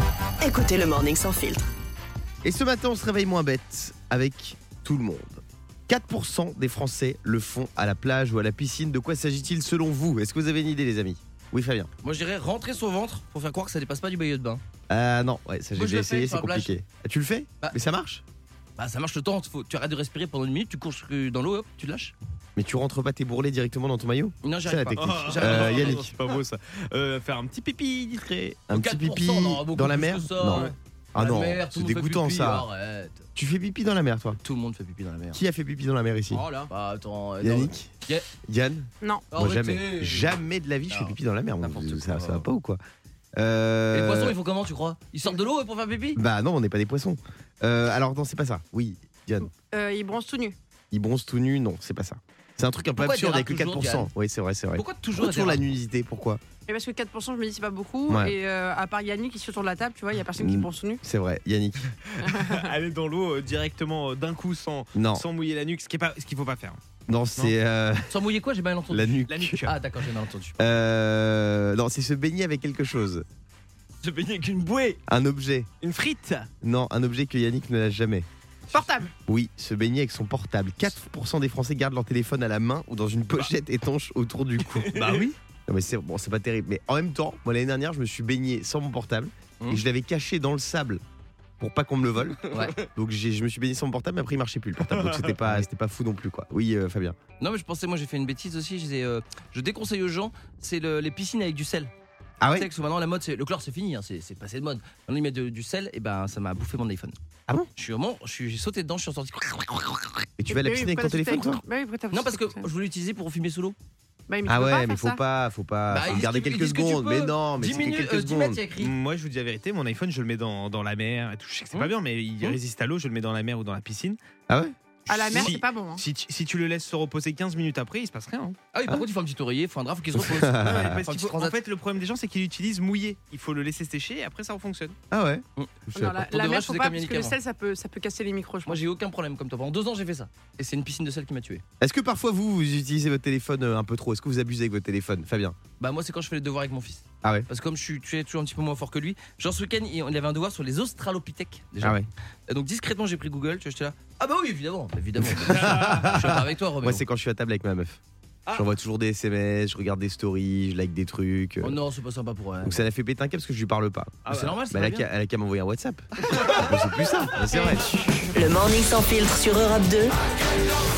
Écoutez le Morning Sans Filtre. Et ce matin, on se réveille moins bête avec tout le monde. 4% des Français le font à la plage ou à la piscine. De quoi s'agit-il selon vous Est-ce que vous avez une idée, les amis Oui, Fabien. Moi, je dirais rentrer son ventre pour faire croire que ça dépasse pas du maillot de bain. Ah non, ouais, ça j'ai Moi, je déjà le fais essayé, sur c'est la plage. compliqué. Ah, tu le fais Bah. Mais ça marche Bah, ça marche le temps. Faut, tu arrêtes de respirer pendant une minute, tu cours jusque dans l'eau, hop, tu te lâches. Mais tu rentres pas tes bourrelets directement dans ton maillot Non, C'est la j'arrive pas. technique. Oh, j'arrive Euh, pas. Yannick, C'est pas beau ça. Euh, faire un petit pipi discret. un petit 4%, pipi non, beaucoup dans la plus mer que ça, Non. ouais. Ah La non, mer, tout c'est le monde fait dégoûtant pipi, ça. arrête. Tu fais pipi dans la mer, toi Tout le monde fait pipi dans la mer. Qui a fait pipi dans la mer ici Oh là. Bah, attends. euh, non. Yannick Yeah. Yann Moi, jamais. Arrêtez. Jamais de la vie, je fais Non. pipi dans la mer. mon N'importe Dieu, quoi. Ça, ça va pas ou quoi Et Euh, Les poissons, ils font comment, tu crois Ils sortent de l'eau euh, pour faire pipi Bah non, on n'est pas des poissons. Euh, alors non, c'est pas ça. Oui, Yann. Euh, il bronze tout nu. Ils bronzent tout nus, non, c'est pas ça. C'est un truc un peu Pourquoi absurde dire avec le toujours, 4%. Yann Oui, c'est vrai, c'est vrai. Pourquoi toujours Pourquoi toujours la la nudité, pourquoi Et parce que 4%, je me dis, c'est pas beaucoup. Ouais. Et euh, à part Yannick qui se tourne la table, tu vois, il y a personne qui Mm. bronze tout nu. C'est vrai, Yannick. Aller dans l'eau euh, directement euh, d'un coup sans, Non, sans mouiller la nuque, ce qui est pas ce qu'il faut pas faire. non, c'est euh, Sans mouiller quoi J'ai mal entendu. la nuque. La nuque. Ah, d'accord, j'ai mal entendu. Euh, non, c'est se baigner avec quelque chose. Se baigner avec une bouée, Un objet. une frite. Non, un objet que Yannick ne lâche jamais. Portable Oui, se baigner avec son portable. 4% des Français gardent leur téléphone à la main ou dans une pochette étanche autour du cou. Bah oui. Non mais c'est bon, c'est pas terrible. Mais en même temps, moi l'année dernière, je me suis baigné sans mon portable Hmm. et je l'avais caché dans le sable pour pas qu'on me le vole. Ouais. Donc j'ai- je me suis baigné sans mon portable, mais après il marchait plus le portable. Donc c'était pas, c'était pas fou non plus quoi. Oui, euh, Fabien. Non, mais je pensais, moi j'ai fait une bêtise aussi. Je, disais, euh, je déconseille aux gens, c'est le- les piscines avec du sel. Ah Tu sais ouais que maintenant la mode, c'est le chlore, c'est fini, hein, c'est c'est passé de mode. Maintenant ils mettent de- du sel, et ben ça m'a bouffé mon iPhone. Ah bon Je suis vraiment, je suis j'ai sauté dedans, je suis sorti. Et tu vas à la piscine avec ton téléphone toi Bah oui, pourquoi t'as Non parce que comme ça je voulais l'utiliser pour fumer sous l'eau. Bah oui, mais tu Ah peux pas ouais, faire mais faut ça. pas, faut pas. Bah, faut ils disent garder que- ils quelques disent que tu secondes. Mais peux. non, mais 10 c'est que minutes, quelques euh, 10 secondes. Mm. mètres, il y a écrit. Moi, je vous dis la vérité, mon iPhone, je le mets dans, dans la mer et tout. Je sais que c'est Mmh. pas bien, mais il Mmh. résiste à l'eau, je le mets dans la mer ou dans la piscine. Ah ouais À la mer, Si- c'est pas bon. hein. si, tu- si tu le laisses se reposer 15 minutes après, il se passe rien. hein. Ah oui, par contre il faut un petit oreiller, faut un drap, faut qu'il se repose. Ah, un Ouais, parce qu'il petit faut- en transat. fait, le problème des gens, c'est qu'ils l'utilisent mouillé. Il faut le laisser sécher et après, ça fonctionne. Ah ouais. Hmm. Je sais Non, pas. Pour la, la de vrai, mer, je faut faisais pas, comme parce Yannick que le avant. sel, ça peut, ça peut casser les micros, je Moi pense. j'ai eu aucun problème comme toi. Pendant deux ans j'ai fait ça. Et c'est une piscine de sel qui m'a tué. Est-ce que parfois vous, vous utilisez votre téléphone euh, un peu trop Est-ce que vous abusez avec votre téléphone, Fabien Bah moi c'est quand je fais les devoirs avec mon fils. Ah ouais. Parce que comme je suis tu es toujours un petit peu moins fort que lui, genre ce week-end il il avait un devoir sur les australopithèques déjà. Ah ouais. Et donc discrètement j'ai pris Google, tu vois j'étais là. Ah bah oui évidemment, évidemment. je suis pas avec toi Robert. Moi, c'est quand je suis à table avec ma meuf. Ah. J'envoie toujours des SMS, je regarde des stories, je like des trucs. euh. Oh non c'est pas sympa pour elle. Ah Donc ça l'a fait péter un câble parce que je lui parle pas. Mais c'est normal, c'est Bah, elle, pas a bien. Eh, qu'à, elle a qu'à m'envoyer un WhatsApp. Mais c'est plus simple, mais c'est vrai. Le Morning Sans Filtre sur Europe 2.